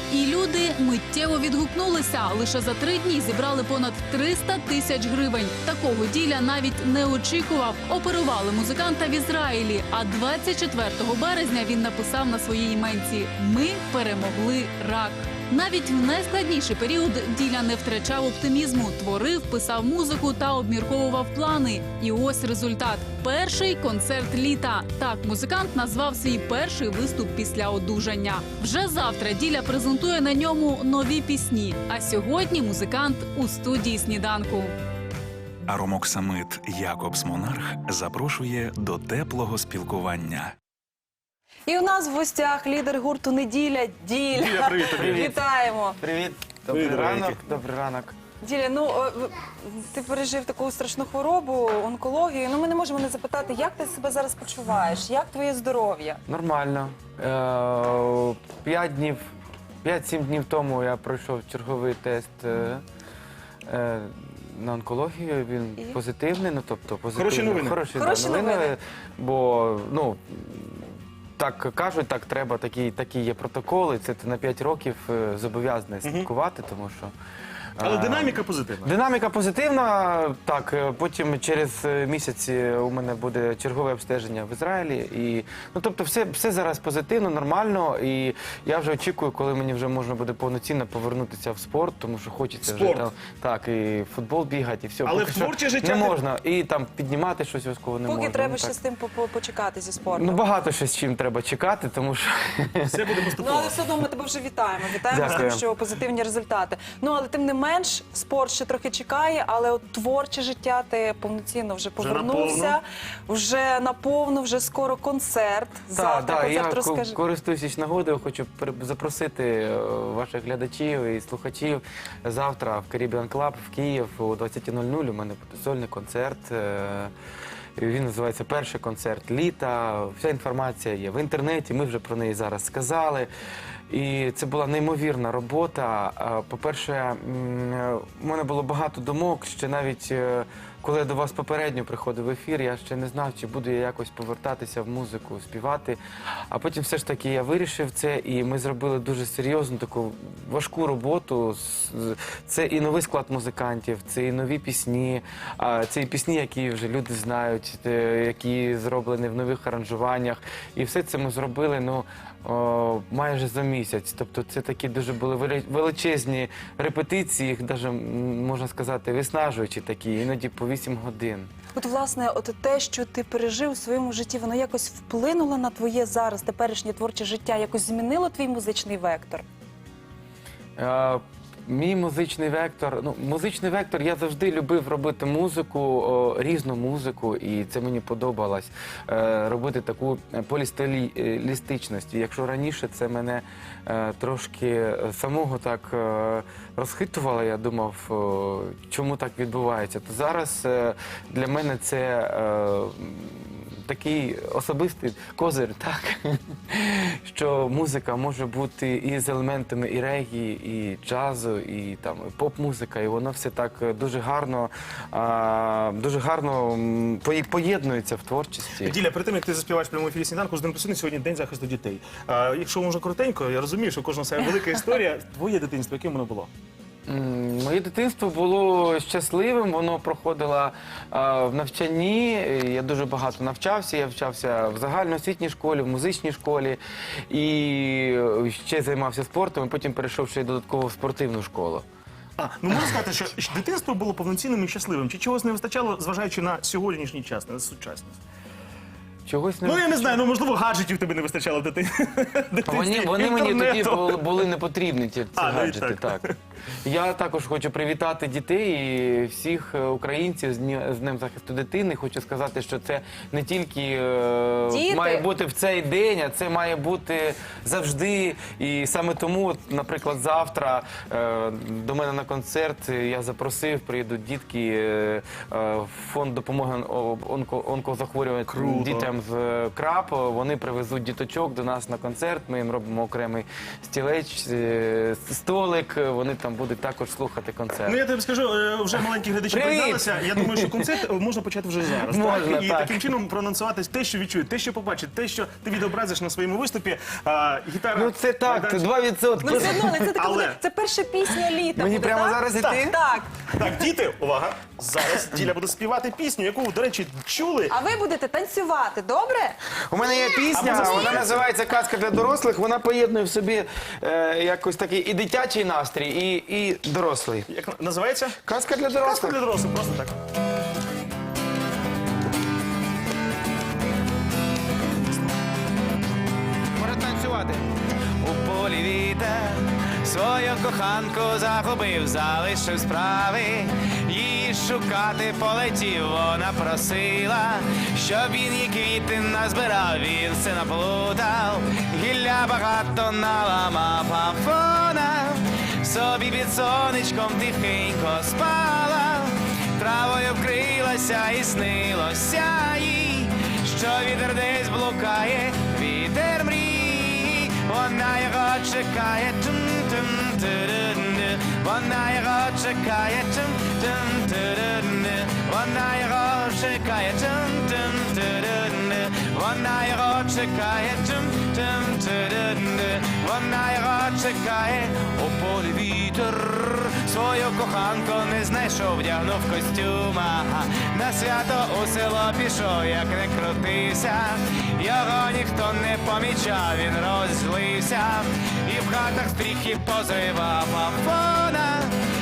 І люди миттєво відгукнулися. Лише за три дні зібрали понад 300 тисяч гривень. Такого діля навіть не очікував. Оперували музиканта в Ізраїлі. А 24 березня він написав на своїй іменці: Ми перемогли рак. Навіть в найскладніший період діля не втрачав оптимізму, творив, писав музику та обмірковував плани. І ось результат: перший концерт літа. Так музикант назвав свій перший виступ після одужання. Вже завтра діля презентує на ньому нові пісні. А сьогодні музикант у студії сніданку. Аромоксамит Якобс Монарх запрошує до теплого спілкування. І у нас в гостях лідер гурту Неділя Діля. Діля, привіт тобі. Вітаємо. Привіт, Привіт, добрий дорогенький. ранок, добрий ранок. Діля, ну е, в- ти пережив таку страшну хворобу, онкологію. Ну ми не можемо не запитати, як ти себе зараз почуваєш, як твоє здоров'я? Нормально. Е, П'ять днів, 5-7 днів тому я пройшов черговий тест е, е, на онкологію. Він І? позитивний, ну тобто позитивний. Хороші новини. Хороші, да, Хороші новини. Бо ну. Так кажуть, так треба, такі, такі є протоколи. Це ти на 5 років е, зобов'язаний слідкувати, тому що. Але е, динаміка позитивна. Динаміка позитивна. Так, е, потім через е, місяць е, у мене буде чергове обстеження в Ізраїлі. І ну тобто, все, все зараз позитивно, нормально. І я вже очікую, коли мені вже можна буде повноцінно повернутися в спорт, тому що хочеться вже Спорт. там так, і в футбол бігати, і все. Але Поки в що творче життя не ти- можна. І там піднімати щось військово не Поки можна. треба ну, ще так. з тим по- по- почекати зі спортом. Ну багато що з чим треба чекати, тому що Все буде Ну, поступово. але все одно ми тебе вже вітаємо. Вітаємо з Дякую. тим, що позитивні результати. Ну але тим не менш, спорт ще трохи чекає, але от творче життя ти повноцінно вже повернувся, вже наповну, вже скоро концерт. Завтра Так, я концерт ко- розкажи. користуючись нагодою, хочу запросити е, ваших глядачів і слухачів завтра в Caribbean Club в Київ о 20.00 у мене сольний концерт. е, Він називається Перший концерт літа. Вся інформація є в інтернеті. Ми вже про неї зараз сказали. І це була неймовірна робота. По-перше, м, е, у мене було багато думок. Ще навіть е, коли я до вас попередньо приходив в ефір, я ще не знав, чи буду я якось повертатися в музику, співати. А потім все ж таки я вирішив це, і ми зробили дуже серйозну таку важку роботу. Це і новий склад музикантів, це і нові пісні, це і пісні, які вже люди знають, які зроблені в нових аранжуваннях. І все це ми зробили ну, майже за місяць. Тобто це такі дуже були величезні репетиції, їх навіть можна сказати, виснажуючі такі, іноді по 8 годин. От, власне, от те, що ти пережив у своєму житті, воно якось вплинуло на твоє зараз теперішнє творче життя, якось змінило твій музичний вектор. Е, Мій музичний вектор. Ну, музичний вектор, я завжди любив робити музику, о, різну музику, і це мені подобалось. Е, робити таку полістилістичність. Якщо раніше це мене е, трошки самого так е, розхитувало, я думав, о, чому так відбувається, то зараз е, для мене це. Е, Такий особистий козир, так що музика може бути і з елементами і регі, і джазу, і поп-музика, і воно все так дуже гарно, а, дуже гарно поєднується в творчості. Діля, перед тим як ти заспіваєш в прямому ефірі сніданку, з Присутні сьогодні день захисту дітей. А, якщо можна коротенько, я розумію, що у кожного своя велика історія. Твоє дитинство, яким воно було? Моє дитинство було щасливим, воно проходило а, в навчанні. Я дуже багато навчався. Я вчався в загальноосвітній школі, в музичній школі і е, ще займався спортом, і потім перейшов ще й додатково в спортивну школу. А, ну можна сказати, що дитинство було повноцінним і щасливим. Чи чогось не вистачало, зважаючи на сьогоднішній час, на сучасність? Чогось не Ну я не знаю, ну можливо, гаджетів тобі не вистачало в Вони, вони мені тоді інтернету. були, були не потрібні ці А, ну і гаджети. так. Я також хочу привітати дітей і всіх е, українців з Дні- з Днем захисту дитини. Хочу сказати, що це не тільки е, Діти. має бути в цей день, а це має бути завжди. І саме тому, от, наприклад, завтра е, до мене на концерт я запросив, приїдуть дітки е, е, в фонд допомоги о- онко, онкозахворювань Круто. дітям з е, КРАП. Вони привезуть діточок до нас на концерт. Ми їм робимо окремий стілець, е, столик. Вони там будуть також слухати концерт. Ну я тобі скажу, е, вже маленькі глядачі Привіт! приєдналися. Я думаю, що концерт е, можна почати вже зараз. Можна, так? І так. таким чином проанонсувати те, що відчують, те, що побачать, те, що ти відобразиш на своєму виступі. А, гітара. Ну це так, майданчик. 2%. Ну все одно, це така Але- буде- це перша пісня літа. Мені буде, прямо так? зараз іти? Так. Так, діти, увага! Зараз Діля буде співати пісню, яку, до речі, чули. А ви будете танцювати, добре? У мене є пісня, вона називається Казка для дорослих. Вона поєднує в собі е, якось такий і дитячий настрій, і, і дорослий. Як називається? Казка для Казка для дорослих, просто так. Може танцювати. У полі вітер свою коханку загубив, залишив справи. Її шукати полетів, вона просила, щоб він їй квіти назбирав, він все наплутав, гілля багато наламав, а вона собі під сонечком тихенько спала, травою вкрилася і снилося їй, що вітер десь блукає, вітер мрій, вона його чекає, тум-тум, ту-ду-ду. вона його чекає, вона його чекає, вона його чекає, вона чекає, у полі вітер свою коханку не знайшов, вдягнув костюма. На свято у село пішов, як не крутився. Його ніхто не помічав, він роззлився. І в хатах стріхи позривав, а вона